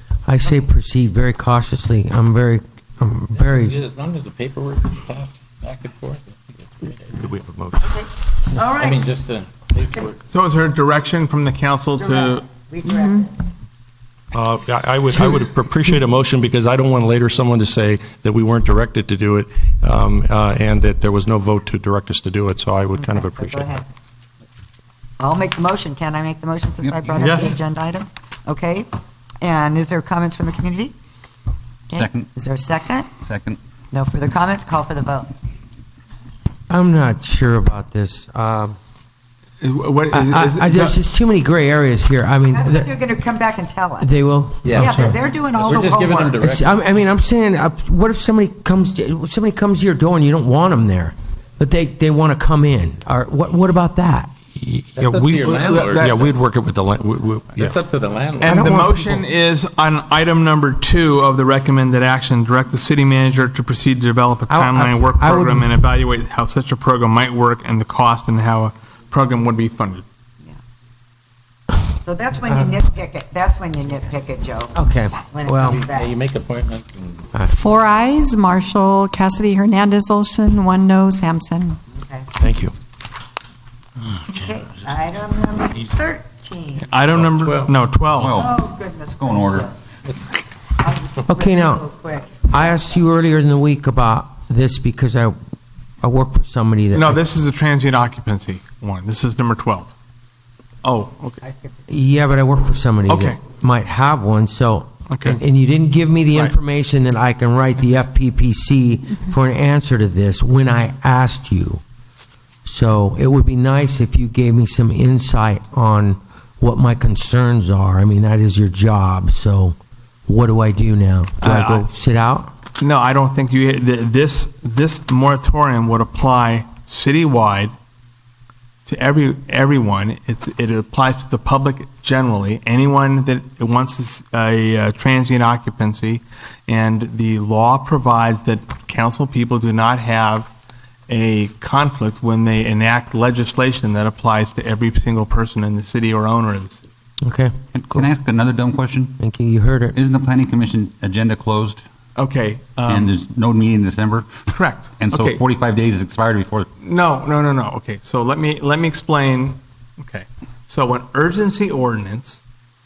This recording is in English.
I say proceed very cautiously. I'm very, I'm very, As long as the paperwork is passed back and forth. Could we have a motion? All I mean, right. just uh, the paperwork. So is there direction from the council to, Direct. We direct. Uh, I I would, I would appreciate a motion, because I don't want later someone to say that we weren't directed to do it, um, uh, and that there was no vote to direct us to do it, so I would kind of Okay, so go appreciate ahead. that. I'll make the motion. Can I make the motion since I brought up the Yes. agenda item? Okay. And is there comments from the community? Okay. Second. Is there a second? Second. No further comments. Call for the vote. I'm not sure about this. Um, is- what? I, is- I, I- there's just too many gray areas here. I mean, I think they're th- going to come back and tell us. they will. Yeah. I'm Yeah, sorry. they're, they're doing all We're the just giving them homework. It's- direction. I'm- I mean, I'm saying, uh, what if somebody comes, to- somebody comes to your door and you don't want them there, but they, they want to come in? Or what, what about that? Yeah, up we- to your landlord. Yeah, we'd work it with the, lan- we- we- yeah. It's up to the landlord. I don't And the want motion is on item number two of the recommended action, direct the city manager to proceed to develop a I- I- timeline work I would- program and evaluate how such a program might work and the cost and how a program would be funded. So that's when you nitpick it. That's when you nitpick it, Joe. Uh-huh. Okay, When it well- comes Yeah, You back. make appointments and Four eyes, Marshall, Cassidy, Hernandez, Olson, one no, Sampson. Thank you. Okay, Item number 13. Item number, no, 12. Well, Oh, goodness Go in order. gracious. I'll just flip Okay, through now- real quick. I asked you earlier in the week about this because I, I work for somebody that. No, this is a transient occupancy one. This is number 12. Oh, okay. I skipped Yeah, but I work for somebody Okay. that might have one, so. Okay. And, and you didn't give me the Right. information that I can write the FPPC for an answer to this when I asked you. So it would be nice if you gave me some insight on what my concerns are. I mean, that is your job, so what do I do now? Do I Uh, I- go sit out? No, I don't think you, th- this, this moratorium would apply citywide to every, everyone. It, it applies to the public generally, anyone that wants this- a uh, transient occupancy. And the law provides that council people do not have a conflict when they enact legislation that applies to every single person in the city or owner of the city. Okay, Can I ask another dumb question? thank you, you heard it. Isn't the planning commission agenda closed Okay. and um, there's no meeting in December? Correct. And so Okay. 45 days expired before, No, no, no, no. Okay, so let me let me explain. Okay, so an urgency ordinance